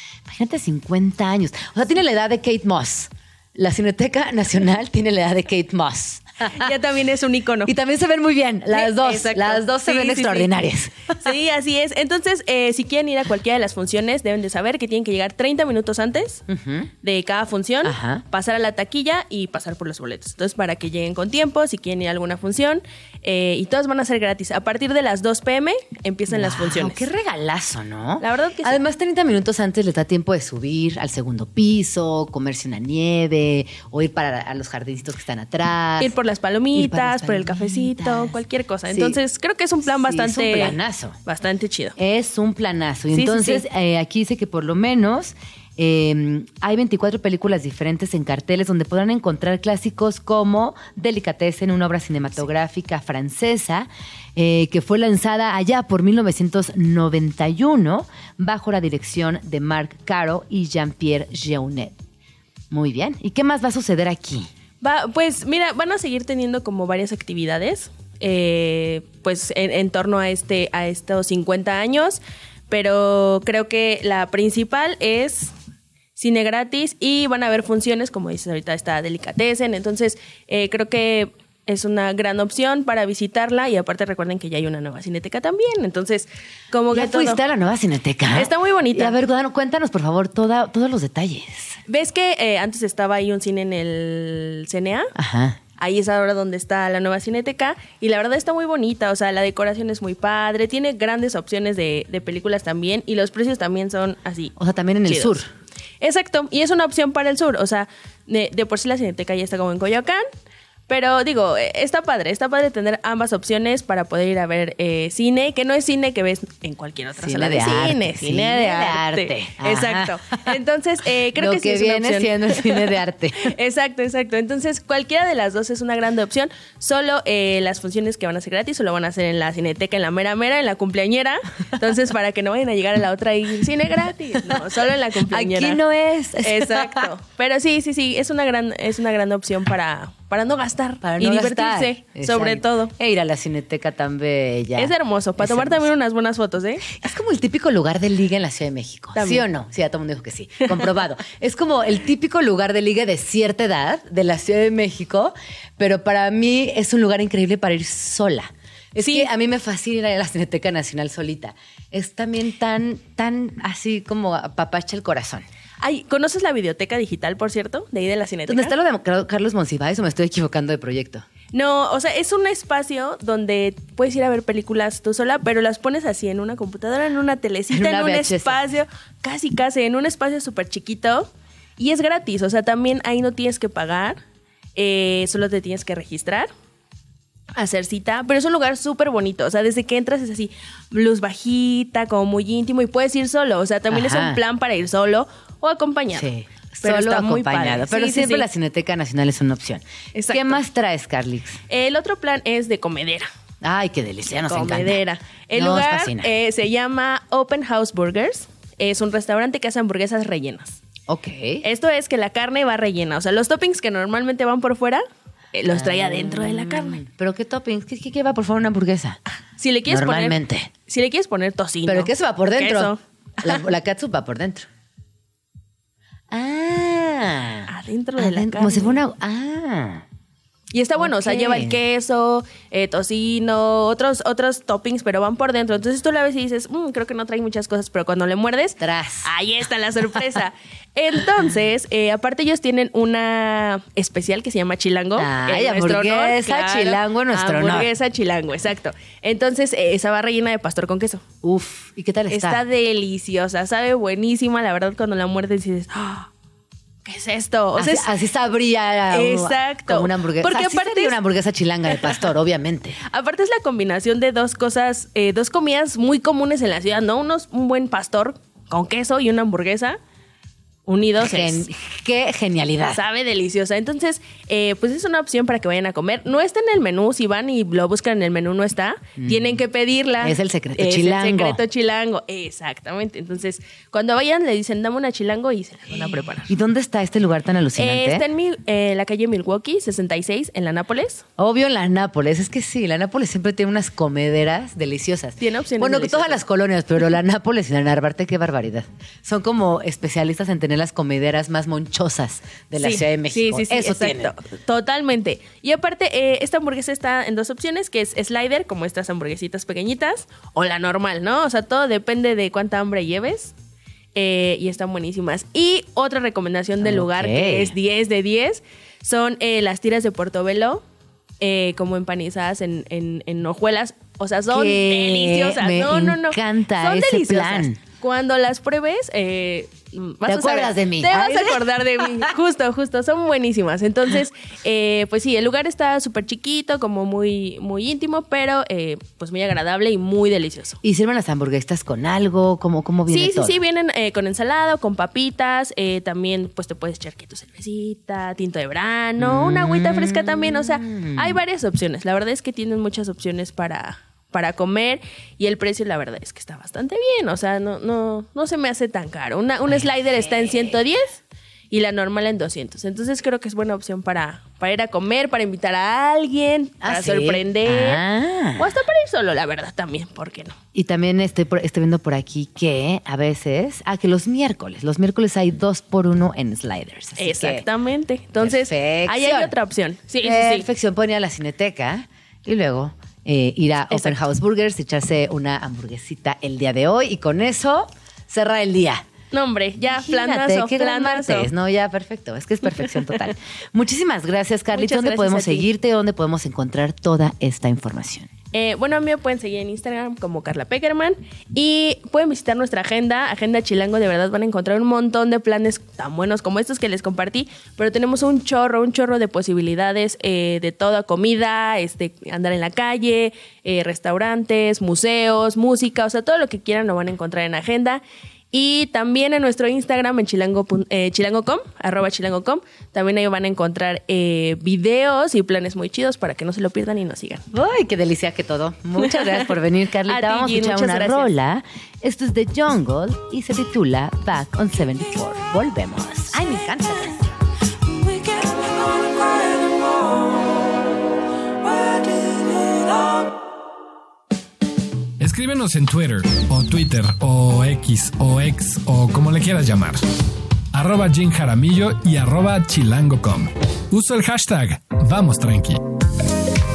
Imagínate 50 años. O sea, tiene la edad de Kate Moss. La Cineteca Nacional tiene la edad de Kate Moss. ya también es un icono. Y también se ven muy bien, las dos. exacto. Las dos se Sí, ven sí, extraordinarias. Sí, así es. Entonces, eh, si quieren ir a cualquiera de las funciones, deben de saber que tienen que llegar 30 minutos antes de cada función, Ajá. pasar a la taquilla y pasar por los boletos. Entonces, para que lleguen con tiempo, si quieren ir a alguna función, eh, y todas van a ser gratis. A partir de las 2 pm empiezan las funciones. Qué regalazo, ¿no? La verdad que sí. Además, 30 minutos antes les da tiempo de subir al segundo piso, comerse una nieve, o ir para a los jardincitos que están atrás. Ir por las palomitas, las por el cafecito, cualquier cosa. Sí. Entonces, creo que es un plan Sí, bastante. es un planazo. Bastante chido. Es un planazo. Y Sí, entonces, eh, aquí dice que por lo menos eh, hay 24 películas diferentes en carteles donde podrán encontrar clásicos como Delicatessen, una obra cinematográfica francesa eh, que fue lanzada allá por 1991 bajo la dirección de Marc Caro y Jean-Pierre Jeunet. Muy bien. ¿Y qué más va a suceder aquí? Va, pues mira, van a seguir teniendo como varias actividades, eh, pues en, en torno a este, a estos 50 años, pero creo que la principal es cine gratis y van a haber funciones, como dices ahorita está Delicatessen, entonces eh, creo que es una gran opción para visitarla y aparte recuerden que ya hay una nueva cineteca también, entonces como ¿Ya que todo- fuiste a la nueva cineteca? Está muy bonita. Y a ver, cuéntanos, por favor, toda- todos los detalles. ¿Ves que eh, antes estaba ahí un cine en el CNA? Ajá. Ahí es ahora donde está la nueva cineteca y la verdad está muy bonita, o sea, la decoración es muy padre, tiene grandes opciones de, de películas también y los precios también son así. O sea, también en el sur. Exacto, y es una opción para el sur, o sea, de, de por sí la cineteca ya está como en Coyoacán, pero digo, eh, está padre, está padre tener ambas opciones para poder ir a ver eh, cine, que no es cine que ves en cualquier otra Cine sala de de, arte, cine, cine cine, de de arte. Exacto. Entonces, eh, creo Lo que sí que es una viene opción. siendo el cine de arte. Exacto, exacto. Entonces, cualquiera de las dos es una gran opción. Solo eh, las funciones que van a ser gratis solo van a ser en la cineteca, en la mera mera, en la cumpleañera. Entonces, para que no vayan a llegar a la otra y cine gratis. No, solo en la cumpleañera. Aquí no es. Exacto. Pero sí, sí, sí, es una gran, es una gran opción para, para no gastar Para y no divertirse, gastar. sobre todo. E ir a la cineteca tan bella. Es hermoso, para Es tomar hermoso. también unas buenas fotos, ¿eh? Es como el típico lugar de liga en la Ciudad de México. ¿Sí o no? Sí, a todo el mundo dijo que sí. Comprobado. es como el típico lugar de liga de cierta edad de la Ciudad de México, pero para mí es un lugar increíble para ir sola. Es Sí. que a mí me fascina ir a la Cineteca Nacional solita. Es también tan, tan así como apapacha el corazón. Ay, ¿conoces la videoteca digital, por cierto? De ahí de la cineteca. ¿Dónde está lo de Car- Carlos Monsiváis o me estoy equivocando de proyecto? No, o sea, es un espacio donde puedes ir a ver películas tú sola, pero las pones así en una computadora, en una telecita, En un VHS. espacio, casi, casi, en un espacio súper chiquito. Y es gratis, o sea, también ahí no tienes que pagar, eh, solo te tienes que registrar, hacer cita, pero es un lugar súper bonito, o sea, desde que entras es así, luz bajita, como muy íntimo y puedes ir solo, o sea, también es un plan para ir solo o acompañado. Sí. Pero Solo está muy acompañado. padre. Pero Sí, siempre sí. la Cineteca Nacional es una opción. Exacto. ¿Qué más traes, Carlix? El otro plan es de comedera. Ay, qué delicia, nos encanta. comedera. El Nos lugar eh, se llama Open House Burgers. Es un restaurante que hace hamburguesas rellenas. Ok. Esto es que la carne va rellena. O sea, los toppings que normalmente van por fuera, eh, los trae adentro de la carne. ¿Pero qué toppings? ¿Qué, qué lleva, por favor, una hamburguesa? Si le quieres Normalmente. poner. Si le quieres poner tocino. ¿Pero qué se va por dentro? queso, La, la catsup va por dentro. Ah. Adentro de la Como si fuera una... Ah. Y está bueno, o sea, lleva el queso, eh, tocino, otros, otros toppings, pero van por dentro. Entonces tú la ves y dices, "Mm, creo que no trae muchas cosas, pero cuando le muerdes, Tras. ahí está la sorpresa. Entonces, eh, aparte ellos tienen una especial que se llama Chilango. Ay, nuestro hamburguesa chilango en nuestro honor. Hamburguesa chilango, exacto. Entonces, eh, esa va rellena de pastor con queso. Uf. ¿Y qué tal está? Está deliciosa, sabe buenísima. La verdad, cuando la muerdes dices, "Ah, ¿qué es esto? O sea, así, sabría Exacto. como una hamburguesa. Porque así aparte sería es- una hamburguesa chilanga de pastor, obviamente. Aparte es la combinación de dos cosas, eh, dos comidas muy comunes en la ciudad, ¿no? Unos, un buen pastor con queso y una hamburguesa unidos. Gen- qué genialidad. Sabe deliciosa. Entonces, eh, pues es una opción para que vayan a comer. No está en el menú. Si van y lo buscan en el menú, no está. Tienen que pedirla. Mm. Es el secreto Es chilango. el secreto chilango. Exactamente. Entonces, cuando vayan, le dicen, dame una chilango y se la van a preparar. ¿Y dónde está este lugar tan alucinante? Eh, está en mi- eh, la calle Milwaukee, 66, en la Nápoles. Obvio la Nápoles, es que sí, la Nápoles siempre tiene unas comederas deliciosas. Tiene opciones Bueno, deliciosas. todas las colonias, pero la Nápoles y la Narvarte, qué barbaridad. Son como especialistas en tener las comederas más monchosas de la Sí, Ciudad de México. Sí, sí, sí, Eso exacto. tienen. Totalmente. Y aparte, eh, esta hamburguesa está en dos opciones, que es slider, como estas hamburguesitas pequeñitas, o la normal, ¿no? O sea, todo depende de cuánta hambre lleves. eh, y están buenísimas. Y otra recomendación del lugar Ok. que es 10 de 10 son eh, las tiras de Portobelo, eh, como empanizadas en, en, en hojuelas. O sea, son deliciosas. me no, no, no. encanta Son ese deliciosas. plan. Cuando las pruebes, eh, vas Te a saber- acuerdas de mí. Te vas a acordar de mí. Justo, justo. Son buenísimas. Entonces, eh, pues sí, el lugar está súper chiquito, como muy, muy íntimo, pero eh, pues muy agradable y muy delicioso. ¿Y sirven las hamburguesas con algo? ¿Cómo, cómo viene Sí, sí, todo? sí, vienen eh, con ensalada, con papitas, eh, también pues te puedes echar que tu cervecita, tinto de verano, una agüita fresca también, o sea, Mm. hay varias opciones. La verdad es que tienen muchas opciones para, para comer y el precio la verdad es que está bastante bien, o sea, no, no, no se me hace tan caro. Una, un slider está en 110 y la normal en 200, entonces creo que es buena opción para, para ir a comer, para invitar a alguien, Ah, para ¿sí? sorprender Ah. o hasta para ir solo, la verdad también, ¿por qué no? Y también estoy, por- estoy viendo por aquí que a veces, ah, que los miércoles, los miércoles hay dos por uno en sliders. así que- Exactamente. Entonces, ahí hay otra opción. Sí, sí, sí. Perfección, pueden ir a la cineteca y luego eh, ir a Open Exacto. House Burgers, echarse una hamburguesita el día de hoy y con eso cerrar el día. No, hombre, ya, planazo, qué gran martes. No, ya, perfecto. Es que es perfección total. Muchísimas gracias, Carlita. Muchas ¿Dónde gracias podemos seguirte? ¿Dónde podemos encontrar toda esta información? Eh, bueno, a mí me pueden seguir en Instagram como Carla Peckerman y pueden visitar nuestra agenda, Agenda Chilango, de verdad van a encontrar un montón de planes tan buenos como estos que les compartí, pero tenemos un chorro, un chorro de posibilidades eh, de toda comida, este, andar en la calle, eh, restaurantes, museos, música, o sea, todo lo que quieran lo van a encontrar en Agenda. Y también en nuestro Instagram, en chilango, eh, chilango.com, arroba chilango.com, también ahí van a encontrar eh, videos y planes muy chidos para que no se lo pierdan y nos sigan. ¡Ay, qué delicia que todo! Muchas gracias por venir, Carlita. a Vamos a echar una gracias. rola. Esto es The Jungle y se titula Back on 74. Volvemos. ¡Ay, me encanta! Escríbenos en Twitter o Twitter o X o X o como le quieras llamar. Arroba Jim Jaramillo y arroba chilango.com. Uso el hashtag Vamos Tranqui.